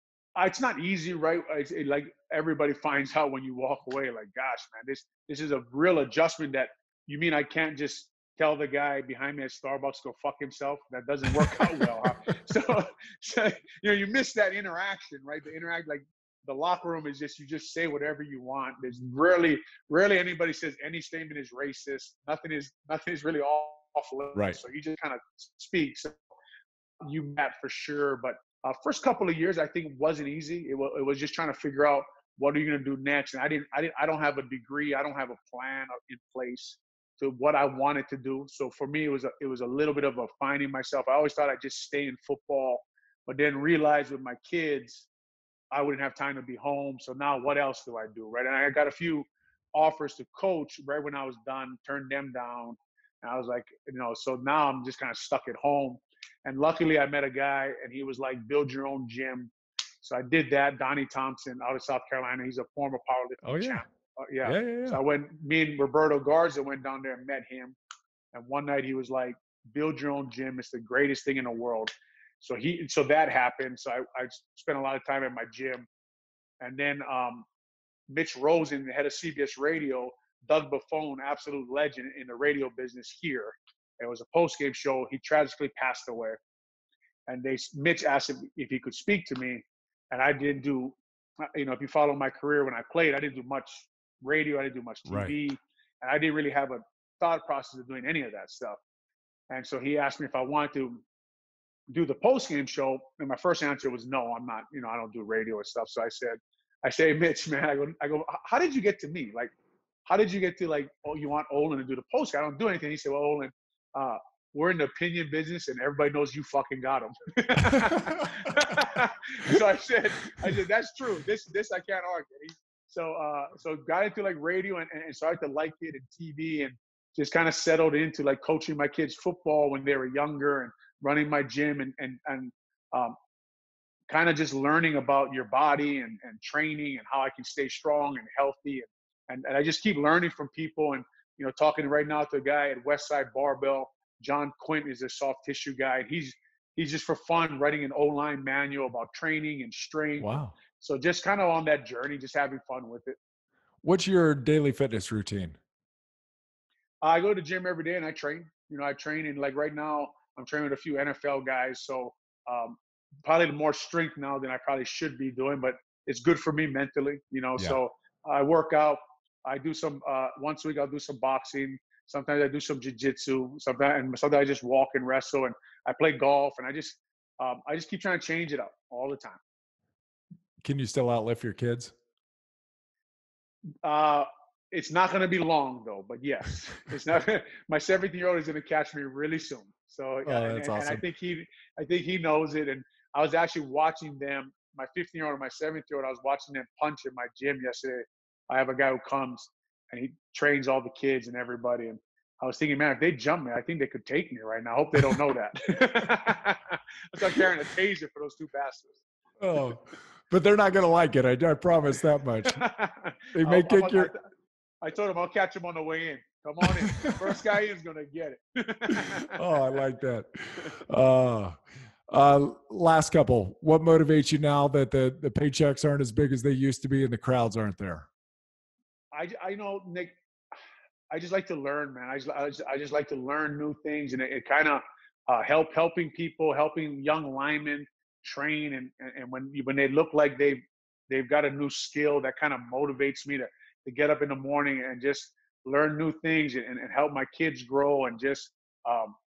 Uh, it's not easy, right? It's, it, like everybody finds out when you walk away. Like, gosh, man, this this is a real adjustment. That you mean I can't just tell the guy behind me at Starbucks go fuck himself? That doesn't work out well. Huh? So, so, you know, you miss that interaction, right? The interact like the locker room is just you just say whatever you want. There's rarely rarely anybody says any statement is racist. Nothing is nothing is really off limits. Right. So you just kind of speak. So you met for sure. But uh, first couple of years, I think wasn't easy. It was, it was just trying to figure out what are you going to do next. And I didn't, I didn't, I don't have a degree. I don't have a plan in place to what I wanted to do. So for me, it was a, it was a little bit of a finding myself. I always thought I'd just stay in football, but then realized with my kids, I wouldn't have time to be home. So now what else do I do? Right. And I got a few offers to coach right when I was done, turned them down. And I was like, you know, so now I'm just kind of stuck at home. And luckily, I met a guy, and he was like, "Build your own gym." So I did that. Donnie Thompson, out of South Carolina, he's a former powerlifting oh, yeah. champ. Uh, yeah. Yeah, yeah, yeah. So I went. Me and Roberto Garza went down there and met him. And one night he was like, "Build your own gym. It's the greatest thing in the world." So he, so that happened. So I, I spent a lot of time at my gym, and then um, Mitch Rosen, the head of CBS Radio, Doug Buffone, absolute legend in the radio business here. It was a post game show. He tragically passed away, and they Mitch asked him if he could speak to me, and I didn't do. You know, if you follow my career when I played, I didn't do much radio. I didn't do much TV, right. and I didn't really have a thought process of doing any of that stuff. And so he asked me if I wanted to do the post game show, and my first answer was no, I'm not. You know, I don't do radio and stuff. So I said, I say, Mitch, man, I go, I go, how did you get to me? Like, how did you get to like, oh, you want Olin to do the post? I don't do anything. He said, well, Olin, uh, we're in the opinion business, and everybody knows you fucking got him. so I said, I said that's true. This this I can't argue. So uh, so got into like radio and, and started to like it and TV and just kind of settled into like coaching my kids football when they were younger and running my gym and and and um, kind of just learning about your body and, and training and how I can stay strong and healthy and, and and I just keep learning from people and you know talking right now to a guy at Westside Barbell. John Quint is a soft tissue guy. He's he's just for fun writing an O-line manual about training and strength. Wow so just kind of on that journey just having fun with it what's your daily fitness routine I go to gym every day and I train you know I train and like right now I'm training with a few NFL guys, so um, probably more strength now than I probably should be doing, but it's good for me mentally, you know. Yeah. So I work out. I do some uh, once a week. I'll do some boxing. Sometimes I do some jiu-jitsu. Sometimes and sometimes I just walk and wrestle, and I play golf, and I just um, I just keep trying to change it up all the time. Can you still outlift your kids? Uh, it's not going to be long though, but yes, it's not. my 17 year old is going to catch me really soon. So oh, and, awesome. and I think he, I think he knows it. And I was actually watching them, my 15 year old and my 17 year old. I was watching them punch in my gym yesterday. I have a guy who comes and he trains all the kids and everybody. And I was thinking, man, if they jump me, I think they could take me right now. I hope they don't know that. I'm like carrying a taser for those two bastards. oh, but they're not going to like it. I, I promise that much. They may kick I'll, your. I told him I'll catch him on the way in. Come on in. First guy is gonna get it. oh, I like that. Uh, uh, last couple. What motivates you now that the the paychecks aren't as big as they used to be and the crowds aren't there? I I know Nick. I just like to learn, man. I just I just, I just like to learn new things, and it, it kind of uh, help helping people, helping young linemen train, and and when when they look like they've they've got a new skill, that kind of motivates me to to get up in the morning and just learn new things and, and help my kids grow and just um,